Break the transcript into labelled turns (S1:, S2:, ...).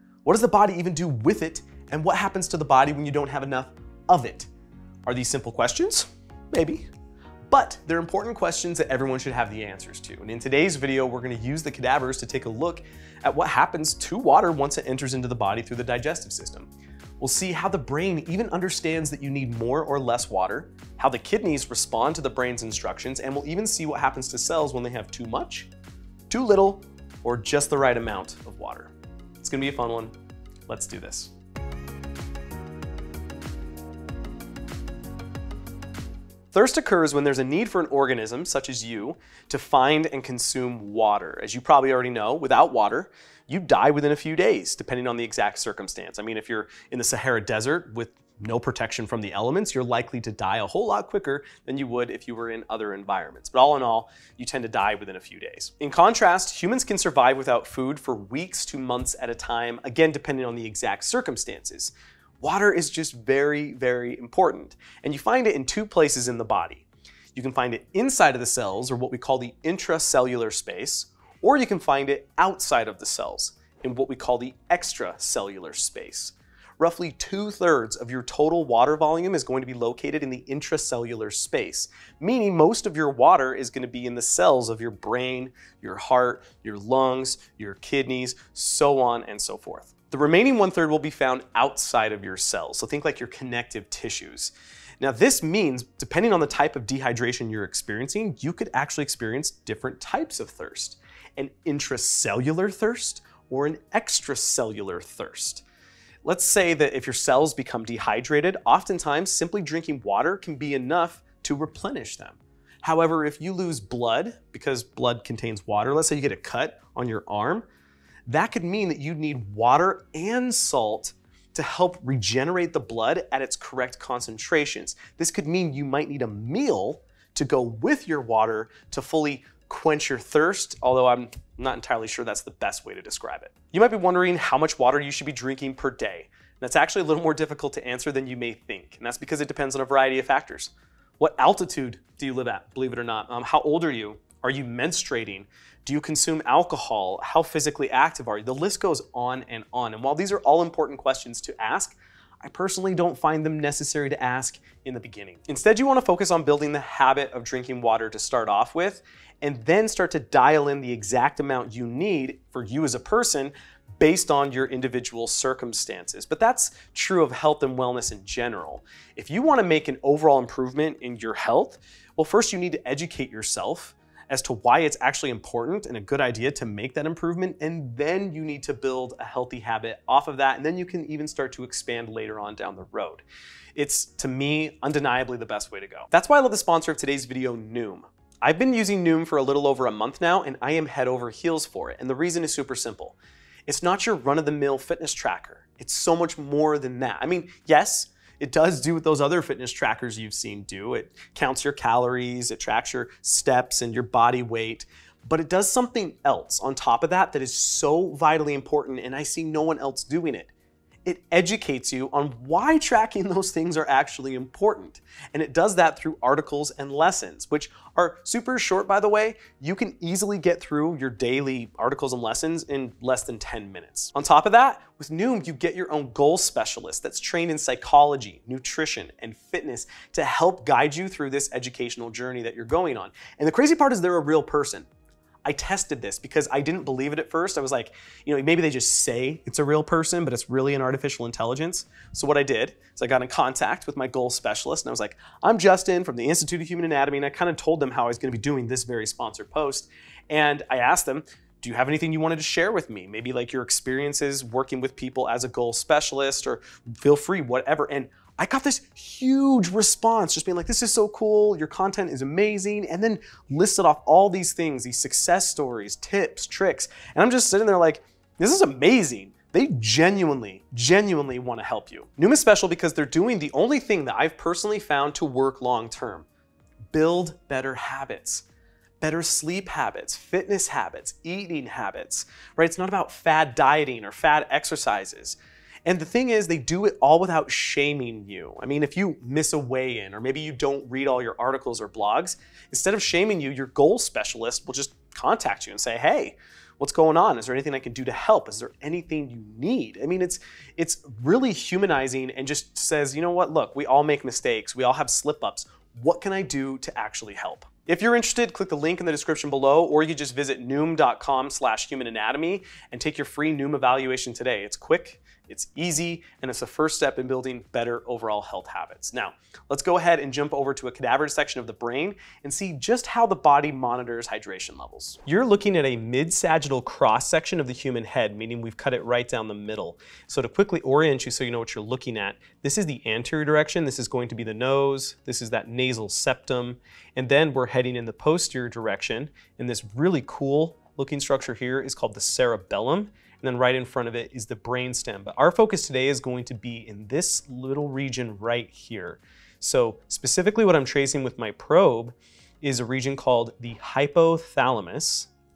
S1: What does the body even do with it? And what happens to the body when you don't have enough of it? Are these simple questions? Maybe. But they're important questions that everyone should have the answers to. And in today's video, we're gonna use the cadavers to take a look at what happens to water once it enters into the body through the digestive system. We'll see how the brain even understands that you need more or less water, how the kidneys respond to the brain's instructions, and we'll even see what happens to cells when they have too much, too little, or just the right amount of water. It's gonna be a fun one. Let's do this. Thirst occurs when there's a need for an organism, such as you, to find and consume water. As you probably already know, without water, you die within a few days, depending on the exact circumstance. I mean, if you're in the Sahara Desert with no protection from the elements, you're likely to die a whole lot quicker than you would if you were in other environments. But all in all, you tend to die within a few days. In contrast, humans can survive without food for weeks to months at a time, again, depending on the exact circumstances. Water is just very, very important. And you find it in two places in the body. You can find it inside of the cells, or what we call the intracellular space, or you can find it outside of the cells, in what we call the extracellular space. Roughly two thirds of your total water volume is going to be located in the intracellular space, meaning most of your water is going to be in the cells of your brain, your heart, your lungs, your kidneys, so on and so forth. The remaining one third will be found outside of your cells, so think like your connective tissues. Now, this means, depending on the type of dehydration you're experiencing, you could actually experience different types of thirst an intracellular thirst or an extracellular thirst. Let's say that if your cells become dehydrated, oftentimes simply drinking water can be enough to replenish them. However, if you lose blood, because blood contains water, let's say you get a cut on your arm, that could mean that you need water and salt to help regenerate the blood at its correct concentrations. This could mean you might need a meal to go with your water to fully quench your thirst, although I'm not entirely sure that's the best way to describe it. You might be wondering how much water you should be drinking per day. That's actually a little more difficult to answer than you may think, and that's because it depends on a variety of factors. What altitude do you live at, believe it or not? Um, how old are you? Are you menstruating? Do you consume alcohol? How physically active are you? The list goes on and on. And while these are all important questions to ask, I personally don't find them necessary to ask in the beginning. Instead, you want to focus on building the habit of drinking water to start off with, and then start to dial in the exact amount you need for you as a person based on your individual circumstances. But that's true of health and wellness in general. If you want to make an overall improvement in your health, well, first you need to educate yourself as to why it's actually important and a good idea to make that improvement. And then you need to build a healthy habit off of that. And then you can even start to expand later on down the road. It's, to me, undeniably the best way to go. That's why I love the sponsor of today's video, Noom. I've been using Noom for a little over a month now, and I am head over heels for it. And the reason is super simple. It's not your run of the mill fitness tracker. It's so much more than that. I mean, yes, it does do what those other fitness trackers you've seen do. It counts your calories, it tracks your steps and your body weight, but it does something else on top of that that is so vitally important, and I see no one else doing it it educates you on why tracking those things are actually important. And it does that through articles and lessons, which are super short, by the way. You can easily get through your daily articles and lessons in less than 10 minutes. On top of that, with Noom, you get your own goal specialist that's trained in psychology, nutrition, and fitness to help guide you through this educational journey that you're going on. And the crazy part is they're a real person. I tested this because I didn't believe it at first. I was like, you know, maybe they just say it's a real person, but it's really an artificial intelligence. So what I did is I got in contact with my goal specialist and I was like, I'm Justin from the Institute of Human Anatomy. And I kind of told them how I was going to be doing this very sponsored post. And I asked them, do you have anything you wanted to share with me? Maybe like your experiences working with people as a goal specialist or feel free, whatever. And I got this huge response just being like, this is so cool, your content is amazing, and then listed off all these things, these success stories, tips, tricks. And I'm just sitting there like, this is amazing. They genuinely, genuinely want to help you. Noom is special because they're doing the only thing that I've personally found to work long term build better habits better sleep habits, fitness habits, eating habits, right? It's not about fad dieting or fad exercises. And the thing is, they do it all without shaming you. I mean, if you miss a weigh in, or maybe you don't read all your articles or blogs, instead of shaming you, your goal specialist will just contact you and say, hey, what's going on? Is there anything I can do to help? Is there anything you need? I mean, it's it's really humanizing and just says, you know what? Look, we all make mistakes. We all have slip ups. What can I do to actually help? If you're interested, click the link in the description below, or you can just visit noom.com slash human anatomy and take your free Noom evaluation today. It's quick, it's easy, and it's the first step in building better overall health habits. Now, let's go ahead and jump over to a cadaver section of the brain and see just how the body monitors hydration levels. You're looking at a mid-sagittal cross section of the human head, meaning we've cut it right down the middle. So to quickly orient you so you know what you're looking at, this is the anterior direction, this is going to be the nose, this is that nasal septum, and then we're heading in the posterior direction, and this really cool looking structure here is called the cerebellum, and then right in front of it is the brainstem. But our focus today is going to be in this little region right here. So specifically what I'm tracing with my probe is a region called the hypothalamus.